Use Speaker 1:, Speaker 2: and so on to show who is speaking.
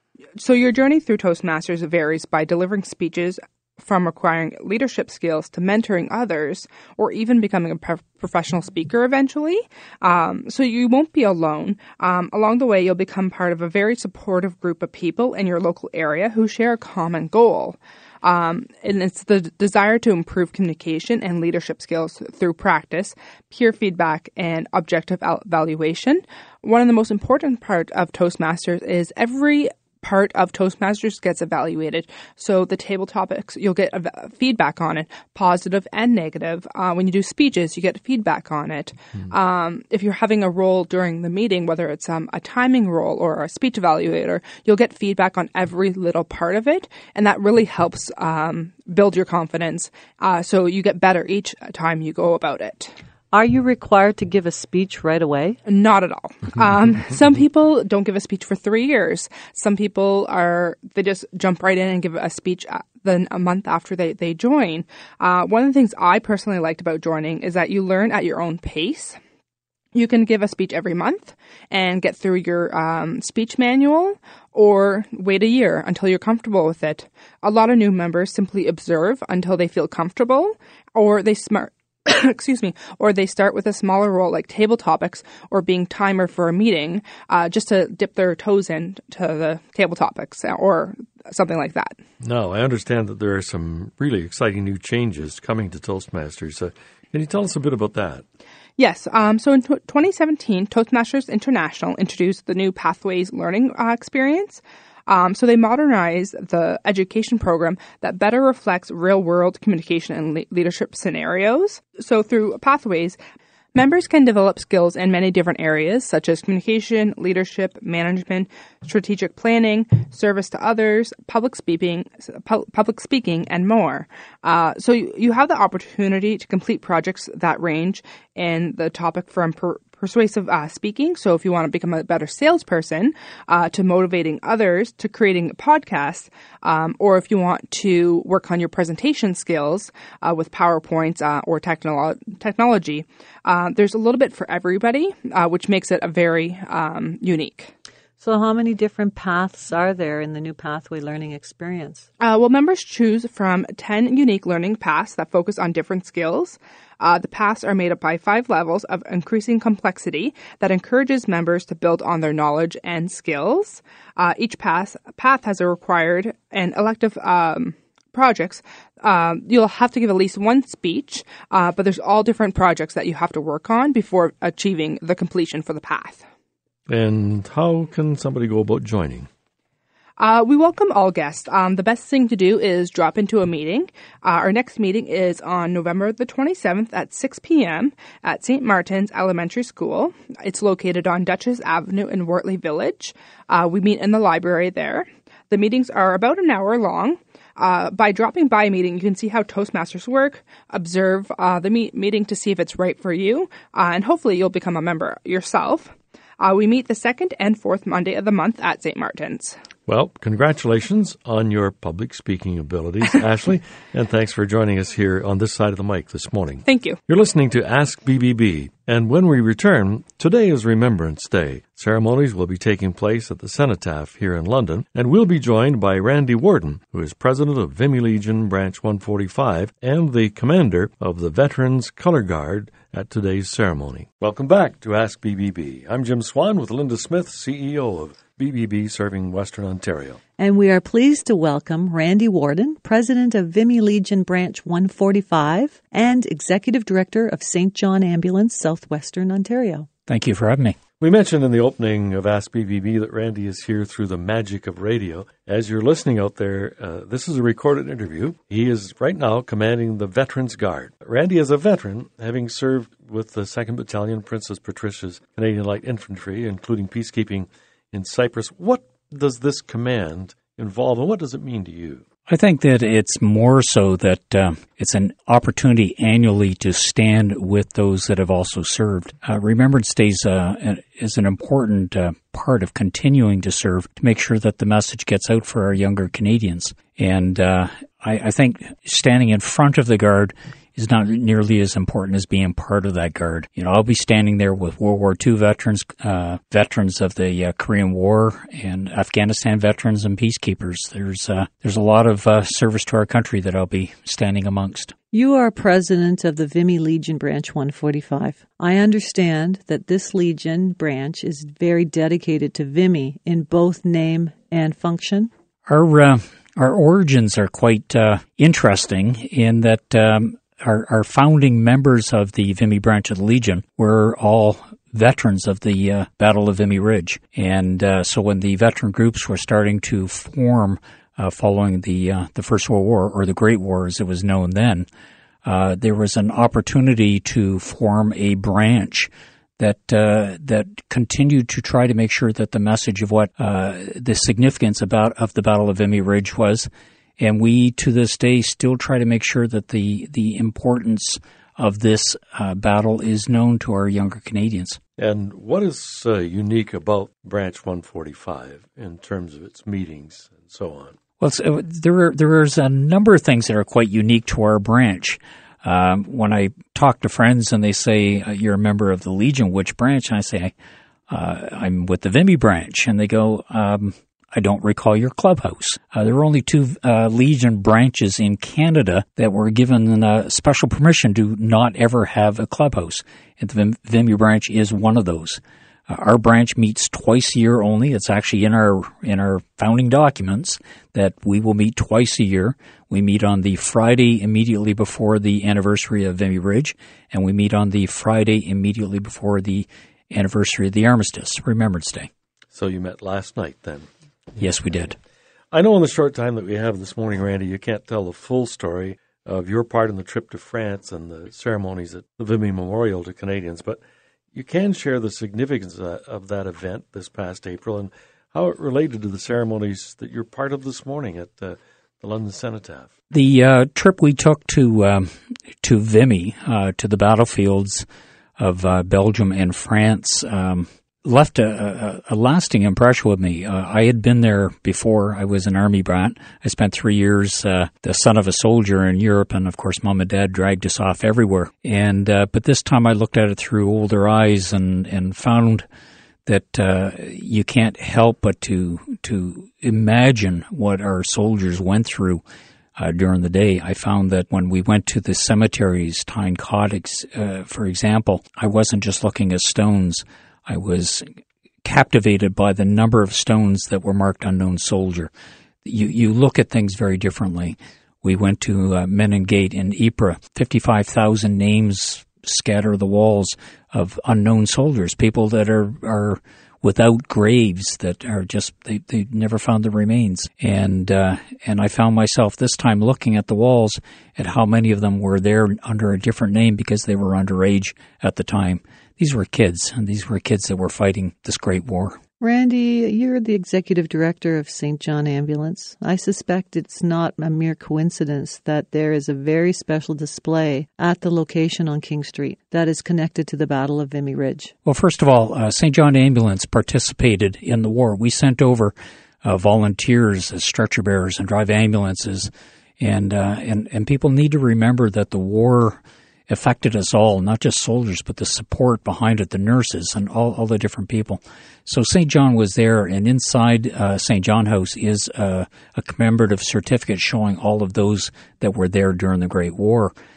Speaker 1: so your journey through Toastmasters varies by delivering speeches from acquiring leadership skills to mentoring others or even becoming a pro- professional speaker eventually. Um, so you won't be alone. Um, along the way, you'll become part of a very supportive group of people in your local area who share a common goal. Um, and it's the desire to improve communication and leadership skills through practice, peer feedback, and objective evaluation. One of the most important part of Toastmasters is every part of Toastmasters gets evaluated. So the table topics, you'll get feedback on it, positive and negative. Uh, when you do speeches, you get feedback on it. Um, if you're having a role during the meeting, whether it's um, a timing role or a speech evaluator, you'll get feedback on every little part of it, and that really helps um, build your confidence. Uh, so you get better each time you go about it.
Speaker 2: Are you required to give a speech right away?
Speaker 1: Not at all. Um, some people don't give a speech for three years. Some people are they just jump right in and give a speech uh, then a month after they they join. Uh, one of the things I personally liked about joining is that you learn at your own pace. You can give a speech every month and get through your um, speech manual, or wait a year until you're comfortable with it. A lot of new members simply observe until they feel comfortable, or they smart excuse me, or they start with a smaller role like table topics or being timer for a meeting, uh, just to dip their toes in to the table topics or something like that.
Speaker 3: No, I understand that there are some really exciting new changes coming to Toastmasters. Uh, can you tell us a bit about that?
Speaker 1: Yes. Um, so in t- 2017, Toastmasters International introduced the new Pathways Learning uh, experience. Um, so they modernized the education program that better reflects real world communication and le- leadership scenarios. So through Pathways, members can develop skills in many different areas such as communication, leadership, management, strategic planning, service to others, public speaking, pu- public speaking, and more. Uh, so you, you have the opportunity to complete projects that range in the topic from per- persuasive uh, speaking. So if you want to become a better salesperson, uh, to motivating others, to creating podcasts, um, or if you want to work on your presentation skills uh, with PowerPoints uh, or technolo- technology, uh, there's a little bit for everybody, uh, which makes it a very um, unique.
Speaker 2: So, how many different paths are there in the new Pathway Learning Experience?
Speaker 1: Uh, well, members choose from 10 unique learning paths that focus on different skills. Uh, the paths are made up by five levels of increasing complexity that encourages members to build on their knowledge and skills. Uh, each path, path has a required and elective um, projects. Um, you'll have to give at least one speech, uh, but there's all different projects that you have to work on before achieving the completion for the path.
Speaker 3: And how can somebody go about joining?
Speaker 1: Uh, we welcome all guests. Um, the best thing to do is drop into a meeting. Uh, our next meeting is on November the 27th at 6 p.m. at St. Martin's Elementary School. It's located on Duchess Avenue in Wortley Village. Uh, we meet in the library there. The meetings are about an hour long. Uh, by dropping by a meeting, you can see how Toastmasters work, observe uh, the meet- meeting to see if it's right for you, uh, and hopefully you'll become a member yourself. Uh, we meet the second and fourth Monday of the month at St. Martin's.
Speaker 3: Well, congratulations on your public speaking abilities, Ashley, and thanks for joining us here on this side of the mic this morning.
Speaker 1: Thank you.
Speaker 3: You're listening to Ask BBB, and when we return, today is Remembrance Day. Ceremonies will be taking place at the Cenotaph here in London, and we'll be joined by Randy Warden, who is president of Vimy Legion Branch 145 and the commander of the Veterans Color Guard at today's ceremony. Welcome back to Ask BBB. I'm Jim Swan with Linda Smith, CEO of BBB serving Western Ontario.
Speaker 2: And we are pleased to welcome Randy Warden, President of Vimy Legion Branch 145 and Executive Director of St. John Ambulance, Southwestern Ontario.
Speaker 4: Thank you for having me.
Speaker 3: We mentioned in the opening of Ask BBB that Randy is here through the magic of radio. As you're listening out there, uh, this is a recorded interview. He is right now commanding the Veterans Guard. Randy is a veteran, having served with the 2nd Battalion Princess Patricia's Canadian Light Infantry, including peacekeeping in Cyprus. What does this command involve, and what does it mean to you?
Speaker 4: I think that it's more so that uh, it's an opportunity annually to stand with those that have also served. Uh, Remembrance Days uh, is an important uh, part of continuing to serve to make sure that the message gets out for our younger Canadians. And uh, I, I think standing in front of the guard is not nearly as important as being part of that guard. You know, I'll be standing there with World War II veterans, uh, veterans of the uh, Korean War, and Afghanistan veterans and peacekeepers. There's uh, there's a lot of uh, service to our country that I'll be standing amongst.
Speaker 2: You are president of the Vimy Legion Branch 145. I understand that this Legion branch is very dedicated to Vimy in both name and function.
Speaker 4: Our uh, our origins are quite uh, interesting in that um, our, our founding members of the Vimy branch of the Legion were all veterans of the uh, Battle of Vimy Ridge. And uh, so when the veteran groups were starting to form uh, following the uh, the First World War, or the Great War as it was known then, uh, there was an opportunity to form a branch that uh, that continued to try to make sure that the message of what the significance about of the Battle of Vimy Ridge was and we to this day still try to make sure that the the importance of this uh, battle is known to our younger Canadians.
Speaker 3: And what is uh, unique about Branch 145 in terms of its meetings and so on?
Speaker 4: Well, uh, there are, there's a number of things that are quite unique to our branch. Um, when I talk to friends and they say uh, you're a member of the Legion, which branch? And I say uh, I'm with the Vimy branch, and they go. Um, I don't recall your clubhouse. Uh, there were only two uh, Legion branches in Canada that were given uh, special permission to not ever have a clubhouse. And the Vimy branch is one of those. Uh, our branch meets twice a year only. It's actually in our in our founding documents that we will meet twice a year. We meet on the Friday immediately before the anniversary of Vimy Ridge, and we meet on the Friday immediately before the anniversary of the Armistice, Remembrance Day.
Speaker 3: So you met last night then?
Speaker 4: Yes, we did.
Speaker 3: I know in the short time that we have this morning, Randy, you can't tell the full story of your part in the trip to France and the ceremonies at the Vimy Memorial to Canadians, but you can share the significance of that event this past April and how it related to the ceremonies that you're part of this morning at uh, the London Cenotaph.
Speaker 4: The uh, trip we took to um, to Vimy, uh, to the battlefields of uh, Belgium and France, um, left a, a, a, lasting impression with me. Uh, I had been there before. I was an army brat. I spent three years, uh, the son of a soldier in Europe, and of course, mom and dad dragged us off everywhere. And uh, but this time, I looked at it through older eyes and and found that uh, you can't help but to to imagine what our soldiers went through. Uh, during the day, I found that when we went to the cemeteries, Tyne Cottage, uh, for example, I wasn't just looking at stones. I was captivated by the number of stones that were marked unknown soldier. You you look at things very differently. We went to uh, Menin Gate in Ypres. Fifty-five thousand names scatter the walls of unknown soldiers, people that are are without graves that are just they, they never found the remains and uh, and I found myself this time looking at the walls at how many of them were there under a different name because they were underage at the time these were kids, and these were kids that were fighting this great war.
Speaker 2: Randy, you're the executive director of St. John Ambulance. I suspect it's not a mere coincidence that there is a very special display at the location on King Street that is connected to the Battle of Vimy Ridge.
Speaker 4: Well, first of all, uh, St. John Ambulance participated in the war. We sent over uh, volunteers as stretcher bearers and drive ambulances, and uh, and and people need to remember that the war affected us all, not just soldiers, but the support behind it, the nurses and all, all the different people. So St. John was there, and inside uh, St. John House is uh, a commemorative certificate showing all of those that were there during the Great War.